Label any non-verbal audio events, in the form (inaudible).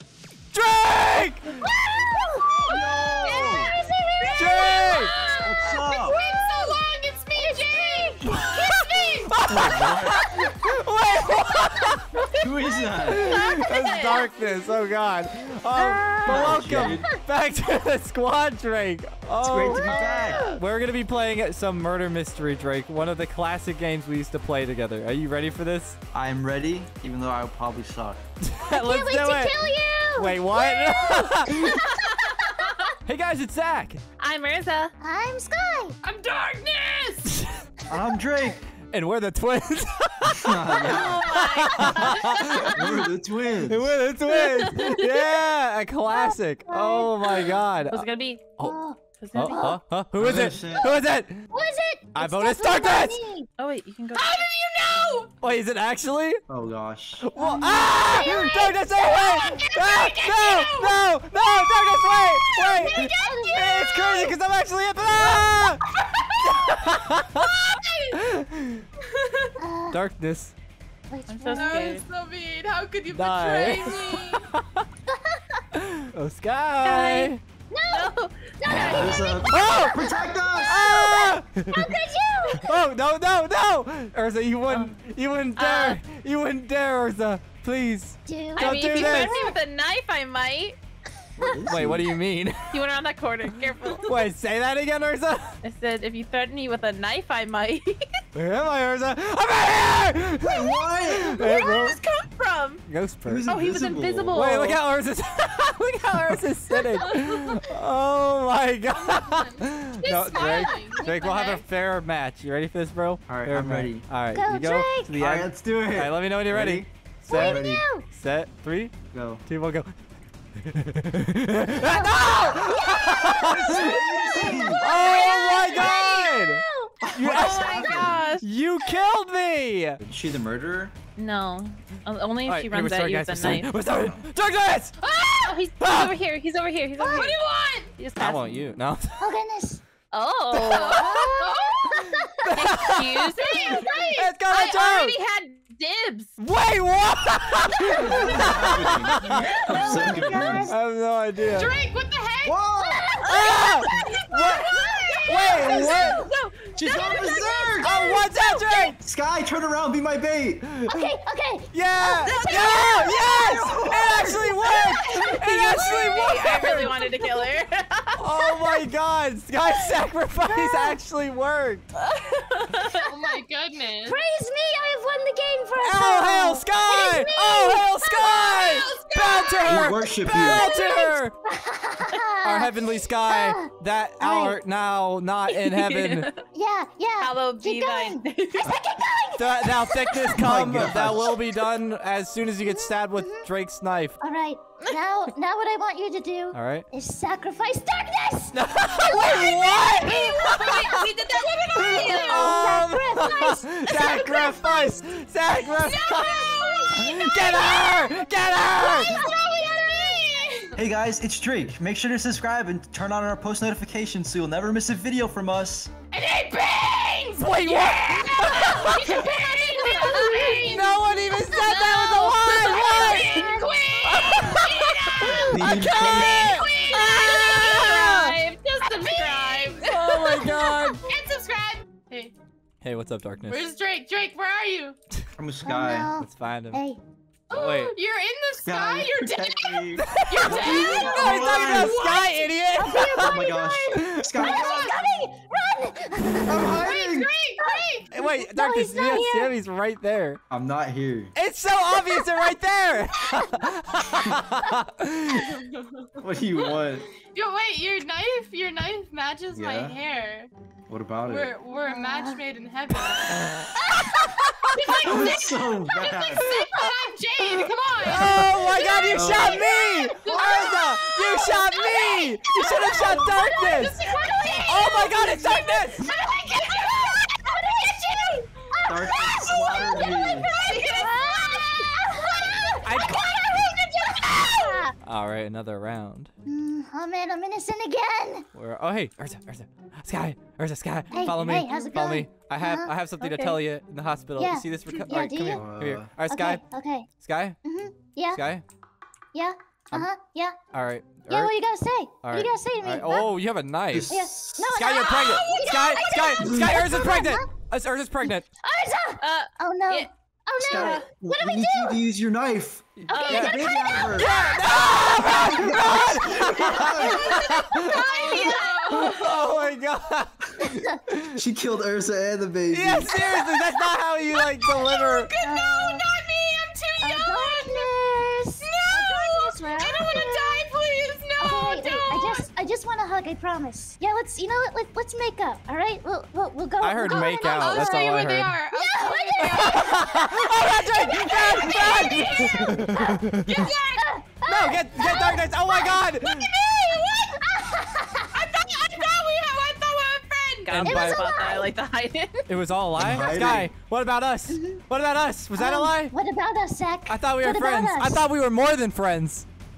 Drake! Drake! What's up? Wait so long, it's me, Jay! Kiss me! (laughs) Wait, what? (laughs) Who is that? That's darkness. Oh God. Um, but welcome back to the squad, Drake. Oh, It's great to be back. We're gonna be playing some murder mystery, Drake. One of the classic games we used to play together. Are you ready for this? I'm ready, even though I would probably suck. (laughs) Let's Can't wait do to it. kill you! Wait, what? (laughs) hey guys, it's Zach. I'm Urza. I'm Sky! I'm darkness! I'm Drake. And we're the twins. (laughs) Yeah, We're the twins. we're the twins. Yeah, a classic. (laughs) Oh my God. Who's it gonna be? Oh. Who's it Oh, gonna be? oh, oh, who is it? Who is it? What is it? I It's voted definitely Darkness! Oh wait, you can go. How did you know? Wait, is it actually? Oh gosh. Well, ah! Darkness, no, wait! Ah, no, no, no, Darkness, wait, wait! It's crazy because I'm actually it, but ah! Uh, (laughs) Darkness, wait, I'm so scared. was so mean. How could you Die. betray me? (laughs) oh Sky! No! No! There's a... Oh! Protect us! Ah! How could you? (laughs) Oh no, no, no! Urza, you wouldn't, you wouldn't Uh. dare, you wouldn't dare, Urza, please. Dude. Don't I mean, do if you this. threaten me with a knife, I might. Where is Wait, what do you mean? (laughs) You went around that corner. Careful. (laughs) Wait, say that again, Urza. I said, if you threaten me with a knife, I might. (laughs) Where am I, Urza? I'm right here! Wait, what? Hey, Where bro. did this come from? Ghost person. was Oh, he was invisible. Wait, look how Urza's look how Urza's sitting. Oh my god. No, Drake. Drake, we'll have a fair match. You ready for this, bro? All right, Fair I'm match. ready. All right, Go, you go Drake. to the All right, end. let's do it. All right, let me know when you're ready. Ready? Set, Ready. Set, three, Go. two, one, go. Oh my god! You, Oh my (laughs) gosh. you killed me! Is she the murderer? No. Only if All right, she here, we're runs at you guys. with We're a starting. knife. We're starting. Darkness! Oh, he's, he's Ah! over here. He's over here. He's over What do you want? He just I want me. you. No. Oh, goodness. Oh. (laughs) (laughs) Excuse me. It's got I a already had dibs. Wait, what? (laughs) I'm so Oh, confused. I have no idea. Drake, what the heck? Whoa! Ah! (laughs) What? Wait, what? No. She's on berserk! Oh, what's that drink? Sky, turn around, be my bait! Okay, okay. Yeah! Yeah! Yes! It actually worked! (laughs) It actually worked! I really wanted to kill her. Oh my god! Sky sacrifice actually worked! Oh my goodness. Praise me, I have won the game for us. Oh, all. hail Sky! Praise me. Oh, hail Sky! Bow to her! We worship you. Bow to her! Our heavenly Sky, ah, that All are now not in (laughs) heaven. Yeah, yeah. Hallowed Keep be going. I said keep going. (laughs) Th- Now thickness (laughs) my come, gosh. that will be done as soon as you get mm-hmm. stabbed with mm-hmm. Drake's knife. All right. Now, now what I want you to do All right. is sacrifice darkness. Wait, what? we did that Um, sacrifice! Sacrifice! Get her! Get her! Hey guys, it's Drake. Make sure to subscribe and turn on our post notifications so you'll never miss a video from us. And it bangs! Wait, what? (laughs) no one even said that was a lie! Leave I can't! Ah! Subscribe. Just subscribe. Oh my god! (laughs) And subscribe! Hey, Hey, what's up, darkness? where's Drake? Drake, where are you? I'm a Oh, Sky. no. Let's find him. Hey, Oh, wait. You're in the sky? You're (laughs) dead? me. You're dead? No, he's talking about Sky, idiot! Oh my gosh. Sky, he's coming! Run! I'm hiding! Drake, Drake! Wait, darkness, he's you not didn't see here. him? He's right there. I'm not here. It's so obvious they're right there! (laughs) What do you want? Yo, wait, your knife, your knife matches my hair. What about it? We're, we're a match made in heaven. (laughs) That was so bad. I'm Jade, come on! Oh my god, you Oh. shot me! Urza, you shot me! You should have shot darkness! Oh my god, it's darkness! Darkness slaughtered me. I, All right, another round. Mm, oh man, I'm innocent again. Where? Oh, hey, Urza, Urza, Sky, Urza, Sky, Hey, follow me, hey, how's it follow going? me. I have, Uh-huh, I have something to tell you in the hospital. Yeah. You see this? Reco- Yeah, All right, do come you? here, come here. Uh, All right, Sky, Okay. Okay. Sky, Mhm. Yeah. Sky. Yeah. Uh huh. Yeah. All right. Yeah. Ur- What you gotta say? all What right. you gotta say to me? right. huh? Oh, you have a knife. Yeah. No. Sky, no. you're pregnant. Oh, Sky, I Sky, got- Sky, I Urza's pregnant. huh? Us- Urza's pregnant. Urza! Uh, Oh no. yeah. Oh no. Sky, What do we need do? you to use your knife. Okay, Yeah. we gotta Baby cut it out out. oh my god. She killed Ursa and the baby. Yeah, seriously, that's not how you like (laughs) oh, deliver. No, not me. I'm too young. Darkness. No. Darkness, I don't want to die, please. No, okay, don't. I just, want a hug. I promise. Yeah, let's, you know what? Let, let's make up. All right, we'll, we'll, we'll go. I heard we'll go make out, that's all I where they heard. are. No, show I you where (laughs) oh, that's right. Run, run. Get back! No, get, get darkness. Oh my god. Look at me! What? (laughs) I thought, I thought we had, I thought we were friends. God, It was about a that. I like to hide it. It was all a lie. Sky, what about us? What about us? Was that a Um, lie? What about us, Zach? I thought we were what friends. I thought we were more than friends.